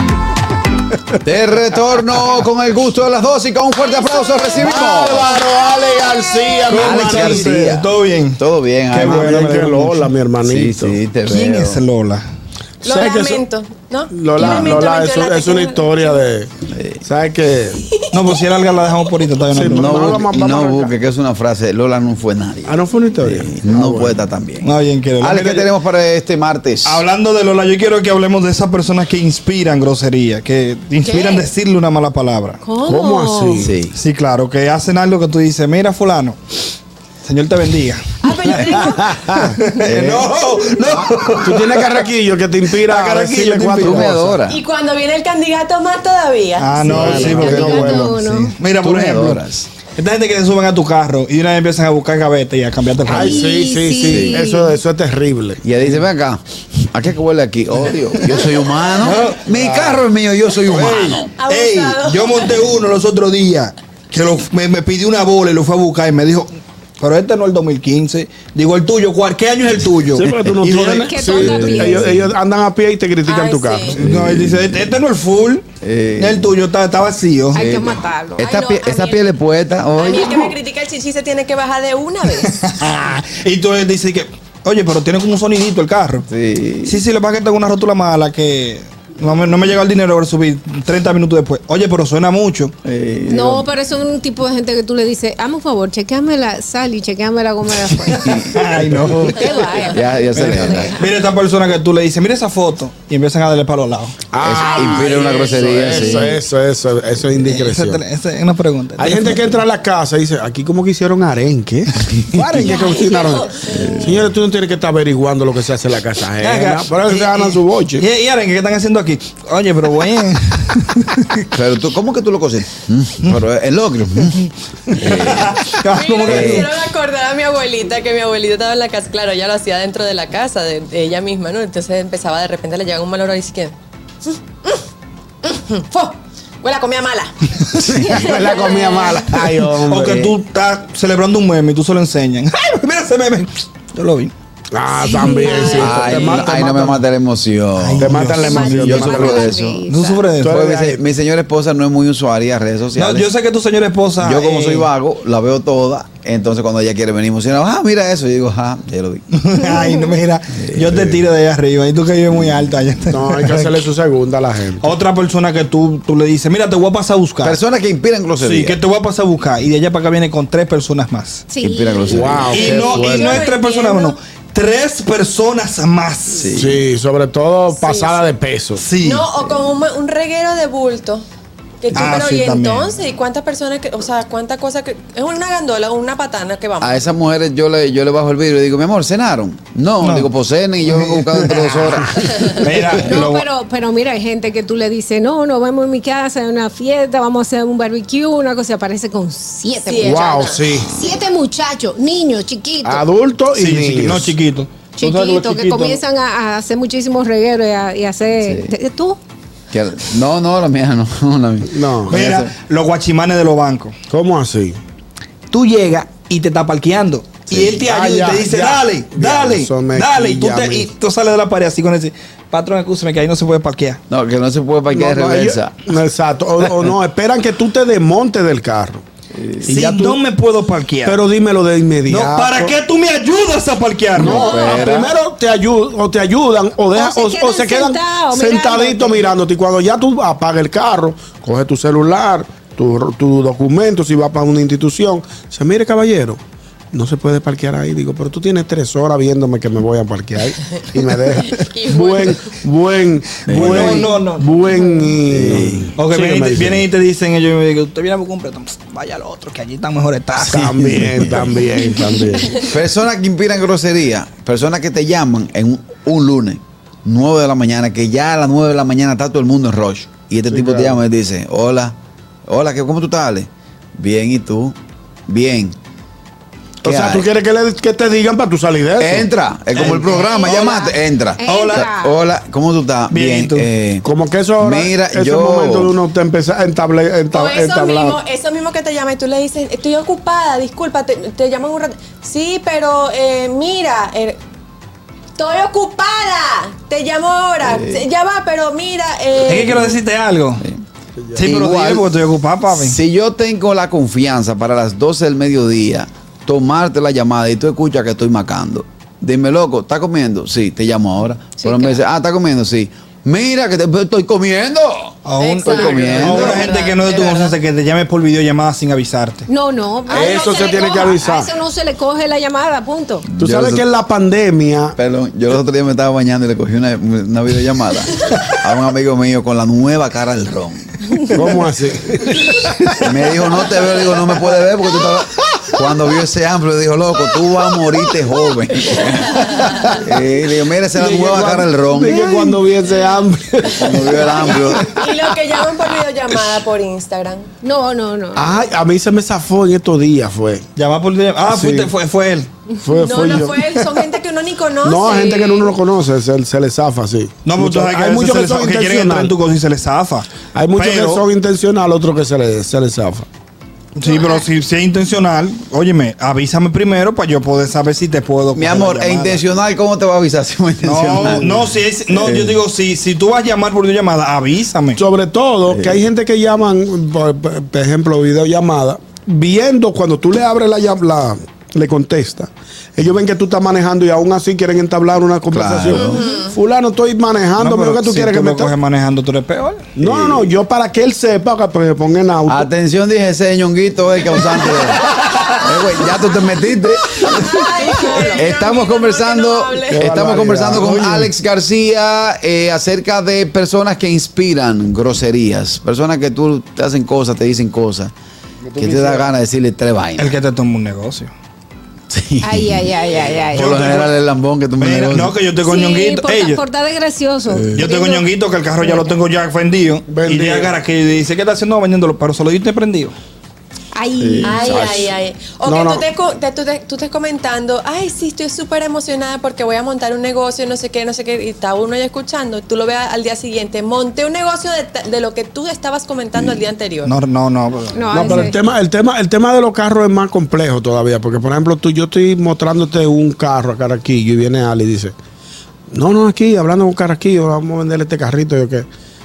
De retorno con el gusto de las dos y con un fuerte aplauso recibimos. Álvaro, Ale García, mi Alex hermanito. García. ¿Todo bien? Todo bien, Qué Ana. bueno Ah, que Lola, mi Sí, hermanito. sí, te ¿Quién veo. es Lola? Lo ¿Sabes que eso- lamento, ¿no? Lola, Lamento, Lola lamento, es, un- lamento, es una lamento. historia de. ¿Sabes qué? No, pues si era larga la dejamos por ahí, todavía Sí, no. No, Vamos, busque- vamos, no vamos acá. busque, que es una frase. Lola no fue nadie. Ah, no fue una historia. Eh, no puede estar tan pues bien. No, bien, quiero Alex, ¿qué Mira, yo- tenemos para este martes? Hablando de Lola, yo quiero que hablemos de esas personas que inspiran grosería, que te inspiran ¿Qué? decirle una mala palabra. ¿Cómo? ¿Cómo así? Sí. Sí, claro, que hacen algo que tú dices, mira fulano, Señor te bendiga. Ah, pero yo tengo- no, no. Tú tienes carraquillo que te inspira Ah, a Carraquillo decirle te inspira. cuatro Tú me cosas. adoras. Y cuando viene el candidato más todavía. Ah, no, sí, sí, porque no, no bueno, uno. Sí. Mira, Tú por me ejemplo, adoras. esta gente que se suben a tu carro y de una vez empiezan a buscar gavetas y a cambiarte el Ay, radio. sí, sí, sí. Sí. Eso, eso es terrible. Y ella dice, ven acá, ¿a qué que huele aquí? Odio, yo soy humano. Mi carro es mío, yo soy humano. Ey, Abusado. yo monté uno los otros días que lo- me, me pidió una bola y lo fue a buscar y me dijo, pero este no es el 2015. Digo, el tuyo, ¿cuál, ¿qué año es el tuyo? Sí, porque tú no Y digo, tienes. Qué sí, tonta piensas. ellos, ellos andan a pie y te critican Ay, tu sí. carro. No, él dice, este, este no es el full, Eh. el tuyo está, está vacío. Hay que matarlo. Esta, Ay, no, pie- a esta mí- piel es puesta, A mí oye. el que me critica el chichi se tiene que bajar de una vez. y tú le dices que, oye, pero tiene como un sonidito el carro. Sí. Sí, sí, lo que pasa es que tengo una rótula mala que no me, no me llegó el dinero para subir 30 minutos después. Oye, pero suena mucho. Eh, No, pero eso es un tipo de gente que tú le dices, hazme un favor, chequeame la sal y chequeame la goma de afuera. Ay, no. Qué vaya. ya, ya se le Mira esta persona que tú le dices, mira esa foto y empiezan a darle para los lados. Eso impide una grosería, Eso, sí. eso, eso, eso es Esa- indiscreción. esa es una pregunta. Hay gente que entra a la casa y dice, aquí como que hicieron arenque. ¿Fue arenque que cocinaron. Señores, tú no tienes que estar averiguando lo que se hace en la casa ajena. Por eso se ganan su boche. Y, y ahora, ¿qué están haciendo aquí? Oye, pero bueno. Pero tú, ¿cómo que tú lo cocinas? Mm, Pero el locro. mm. ¿Cómo Mira, me Ah, que- hicieron acordar a mi abuelita que mi abuelita estaba en la casa, claro, ella lo hacía dentro de la casa, de, de ella misma, ¿no? Entonces empezaba de repente le llegaba un mal olor y que "Mm, ¡Fo! Huele a comida mala. la comida mala. Ay, hombre. o que tú estás celebrando un meme y tú se lo enseñan. ¡Ay, mira ese meme! Yo lo vi. Ah, también, sí. Ay, te mata, ay, te no me mata. mata la emoción. Te matan la emoción. Yo te matan. sufro de eso. ¿Tú sufres de eso? Tú- Porque mi se- mi señora esposa no es muy usuaria de redes No, sociales. yo sé que tu señora esposa. Yo como eh, soy vago, la veo toda. Entonces cuando ella quiere venir emocionada, ah, mira eso. Yo digo, ah, ya lo vi. Ay, no, mira, yo te tiro de ahí arriba y tú que vives muy alto allá. No, hay que hacerle su segunda a la gente. Otra persona que tú, tú le dices, mira, te voy a pasar a buscar. Personas que inspiran grosería. sí, que te voy a pasar a buscar. Y de allá para acá viene con tres personas más. Sí. Inspiran grosería. Wow. y, qué no, y fuerte. no es tres personas, no. Tres personas más. Sí, Sí. sobre todo pasada de peso. No, o con un, un reguero de bulto. Que tú, Ah, pero sí, y también. entonces, ¿y cuántas personas que, o sea, cuántas cosas que. Es una gandola o una patana que vamos. A esas mujeres yo le, yo le bajo el vidrio y digo, mi amor, ¿cenaron? No, No. digo, pues cenen y yo vengo buscando entre dos horas. Mira, No, lo- pero, pero mira, hay gente que tú le dices, no, nos vemos en mi casa, en una fiesta, vamos a hacer un barbecue, una cosa, y aparece con siete Sí, muchachos. Wow, Chana. sí. Siete muchachos, niños, chiquitos. Ah, Adulto y sí, chiqui- niños. no chiquito. Tú sabes los Chiquitos que comienzan a, a hacer muchísimos regueros y a, y a hacer. Sí. ¿Te- ¿Tú? Que- no, no, la mía no. La mía. No. Mira, los guachimanes de los bancos. ¿Cómo así? Tú llegas y te está parqueando. Y él te Ya, ayuda y ya, te dice, ya. dale, Ya, dale, eso me dale. Y tú, quilla a te- mí. y tú sales de la pared así con ese patrón, escúchame que ahí no se puede parquear. No, que no se puede parquear No, de no, reversa. ellos- exacto. O, o no, esperan que tú te desmontes del carro. Si ya tú- no me puedo parquear. Pero dímelo de no, inmediato. ¿Para qué tú me ayudas a parquear? No, No, espera. primero te ayudan o te ayudan o, deja- se o- o se, quedan quedan sentados, sentaditos mirándote. mirándote. Y cuando ya tú apagas el carro, coge tu celular, tu, tu documento, si vas para una institución, dice, mire caballero, no se puede parquear ahí. Digo, pero tú tienes tres horas viéndome que me voy a parquear ahí y me deja. Qué buen, buen, buen, No, no, no. buen. O que Sí, vienen, y me te- dice. vienen y te dicen ellos, y me dicen, usted viene a buscar un préstamo, Pss, vaya al otro, que allí están mejores tasas. También, también, también. Personas que inspiran grosería. Personas que te llaman en un, un lunes, 9 de la mañana, que ya a las 9 de la mañana está todo el mundo en rush. Y este tipo te claro. llama y dice, hola, hola, ¿qué- ¿cómo tú estás, Ale? Bien, ¿y tú? Bien. O sea, hay? tú quieres que, le- que te digan para tu salir de eso. Entra, es como el programa, Hola. llamate, entra. Hola. Hola, ¿cómo tú estás? Bien, ¿y tú? eh, Como que eso ahora Mira, es yo- el momento de uno te empezar a entable, O entab- eso entablar. mismo, eh, eso mismo que te llama y tú le dices, estoy ocupada, disculpa, te, te llaman un rato. Sí, pero eh, mira, eh, Estoy ocupada. Te llamo ahora. Se- Ya va, pero mira. eh, Es que quiero decirte algo. Sí, pero Igual, dime porque estoy ocupado, papi. Si yo tengo la confianza para las 12 del mediodía, tomarte la llamada y tú escuchas que estoy macando. Dime, loco, ¿estás comiendo? Sí, te llamo ahora. Pero me claro. dice, ah, ¿estás comiendo? Sí. Mira, que te pero estoy comiendo. A, un- Exacto. a una gente que no es de tu Es verdad. confianza que te llame por videollamada sin avisarte. No, no. A eso se le tiene que coja, avisar. A eso no se le coge la llamada, punto. Tú Yo sabes sé- que en la pandemia. Perdón, yo el otro día me estaba bañando y le cogí una, una videollamada a un amigo mío con la nueva cara del ron. ¿Cómo así? Y me dijo, no te veo. Le digo, no me puede ver porque tú estabas... Cuando vio ese amplio, dijo, loco, tú vas a morirte joven. y le digo, mira, esa es la Dije nueva cuando- cara del ron. Dije cuando viese hambre. Cuando vio el amplio. Y los que llaman por videollamada por Instagram. No, no, no. Ay, a mí se me zafó en estos días, fue. Llamar por videollamada. Ah, Sí. fuiste- fue, fue él. Fue, no, fue no yo. fue él. Son gente que uno ni conoce. No, gente que uno no conoce, se, se le zafa, sí. No, porque tú Mucho- sabes que a hay veces muchos se que les- son que quieren entrar en intencionales. tu cosa y se les zafa. Hay muchos que Pero- son intencionales, otros que se les se les zafa. Sí, pero si, si es intencional, óyeme, avísame primero para yo poder saber si te puedo. Mi coger la amor, ¿es llamada. intencional? ¿Cómo te va a avisar si no es No, intencional? no, si es, no yo digo, si, si tú vas a llamar por llamada, avísame. Sobre todo que hay gente que llaman, por, por ejemplo, videollamada, viendo cuando tú le abres la llamada, le contesta. Ellos ven que tú estás manejando y aún así quieren entablar una conversación. Claro. Fulano, estoy manejando, pero pero que tú si quieres que lo me tra- coges manejando, tú eres peor. No, no, no, yo para que él sepa que me ponga en auto. Atención, dije, ese ñonguito es el causante de... Eh, güey, ya tú te metiste. Ay, no, Estamos no, no, que no conversando, hable. Qué estamos barbaridad. conversando con Oye. Alex García eh, acerca de personas que inspiran groserías, personas que tú te hacen cosas, te dicen cosas, que te da ganas de decirle tres vainas. El que te toma un negocio. Sí. Ay, ay, ay, ay, ay. Por lo general el lambón que tú me Mira, negocio. no, que yo estoy con Sí, ñonguito. por, Ey, yo- portada de gracioso. yo estoy con ñonguito que el carro ya lo tengo ya vendido. Vendido. Y llega que dice, ¿qué está haciendo bañándolo? Pero solo yo estoy prendido. Ay, Ay, ay, ay. O No, que no. Tú, te, co- te- tú, te- tú estés comentando, ay, sí, estoy súper emocionada porque voy a montar un negocio, no sé qué, no sé qué, y está uno ya escuchando, y tú lo veas al día siguiente, monté un negocio de, ta- de lo que tú estabas comentando Mm. el día anterior. No, no, no. no, No, pero el ese- tema, el tema, el tema de los carros es más complejo todavía, porque por ejemplo, tú, yo estoy mostrándote un carro a Caraquillo y viene Ali y dice, no, no, aquí, hablando con Caraquillo, vamos a venderle este carrito, yo qué.